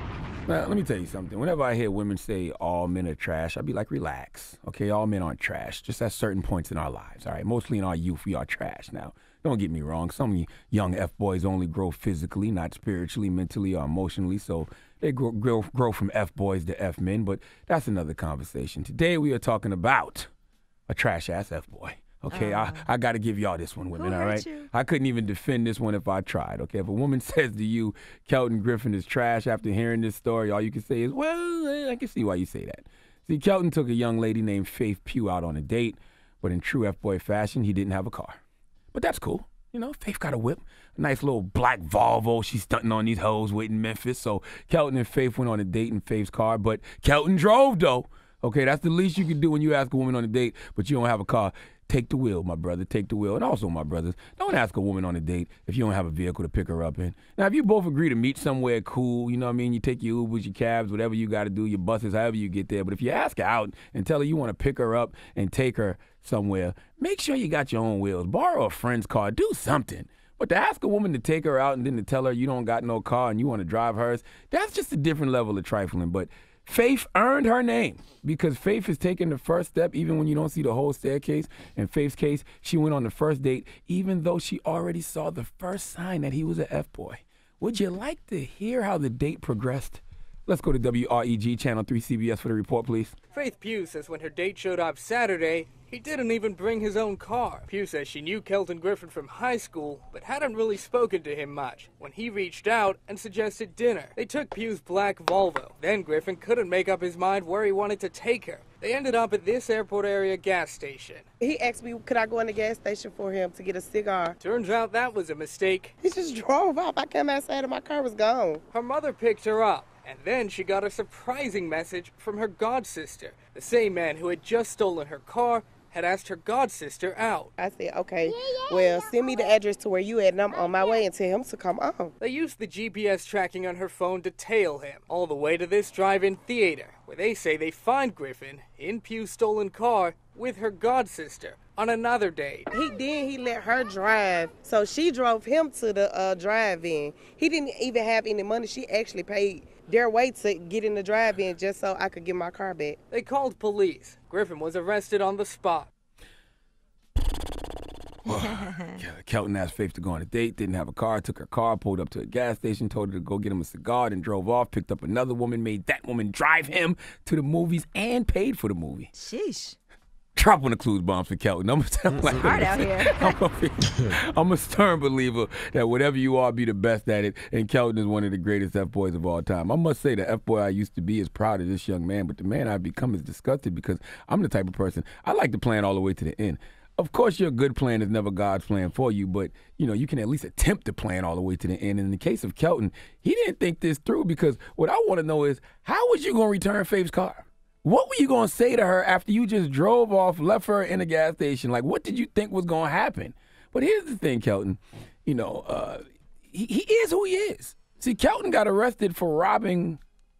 Now, let me tell you something. Whenever I hear women say all men are trash, I'd be like, relax. Okay, all men aren't trash. Just at certain points in our lives, all right? Mostly in our youth, we are trash. Now, don't get me wrong. Some young F boys only grow physically, not spiritually, mentally, or emotionally. So they grow, grow, grow from F boys to F men, but that's another conversation. Today we are talking about a trash ass F boy. Okay, I, I got to give y'all this one, women. Who all right, you? I couldn't even defend this one if I tried. Okay, if a woman says to you, Kelton Griffin is trash after hearing this story, all you can say is, well, eh, I can see why you say that. See, Kelton took a young lady named Faith Pugh out on a date, but in true F boy fashion, he didn't have a car. But that's cool. You know, Faith got a whip, a nice little black Volvo. She's stunting on these hoes with in Memphis. So Kelton and Faith went on a date in Faith's car, but Kelton drove though. Okay, that's the least you can do when you ask a woman on a date, but you don't have a car. Take the wheel, my brother. Take the wheel. And also, my brothers, don't ask a woman on a date if you don't have a vehicle to pick her up in. Now, if you both agree to meet somewhere cool, you know what I mean? You take your Ubers, your cabs, whatever you got to do, your buses, however you get there. But if you ask her out and tell her you want to pick her up and take her somewhere, make sure you got your own wheels. Borrow a friend's car. Do something. But to ask a woman to take her out and then to tell her you don't got no car and you want to drive hers, that's just a different level of trifling. But Faith earned her name because Faith is taking the first step even when you don't see the whole staircase. In Faith's case, she went on the first date even though she already saw the first sign that he was an F boy. Would you like to hear how the date progressed? Let's go to WREG Channel 3 CBS for the report, please. Faith Pugh says when her date showed up Saturday, he didn't even bring his own car. Pugh says she knew Kelton Griffin from high school, but hadn't really spoken to him much when he reached out and suggested dinner. They took Pugh's black Volvo. Then Griffin couldn't make up his mind where he wanted to take her. They ended up at this airport area gas station. He asked me, could I go in the gas station for him to get a cigar? Turns out that was a mistake. He just drove off. I came outside and my car was gone. Her mother picked her up, and then she got a surprising message from her god sister, The same man who had just stolen her car had asked her godsister out. I said, okay, well, send me the address to where you at, and I'm on my way and tell him to come on. They used the GPS tracking on her phone to tail him all the way to this drive-in theater, where they say they find Griffin in Pugh's stolen car with her godsister on another date. He then he let her drive, so she drove him to the uh, drive-in. He didn't even have any money. She actually paid their way to get in the drive-in just so I could get my car back. They called police. Griffin was arrested on the spot. Kelton asked Faith to go on a date, didn't have a car, took her car, pulled up to a gas station, told her to go get him a cigar, then drove off, picked up another woman, made that woman drive him to the movies and paid for the movie. Sheesh. Drop on the clues bombs for Kelton. I'm, I'm, like, hard out here. I'm, a, I'm a stern believer that whatever you are, be the best at it. And Kelton is one of the greatest F boys of all time. I must say, the F boy I used to be is proud of this young man, but the man I've become is disgusted because I'm the type of person I like to plan all the way to the end. Of course, your good plan is never God's plan for you, but you know you can at least attempt to plan all the way to the end. And in the case of Kelton, he didn't think this through because what I want to know is how was you going to return Faith's car? What were you going to say to her after you just drove off, left her in a gas station? Like, what did you think was going to happen? But here's the thing, Kelton. You know, uh, he, he is who he is. See, Kelton got arrested for robbing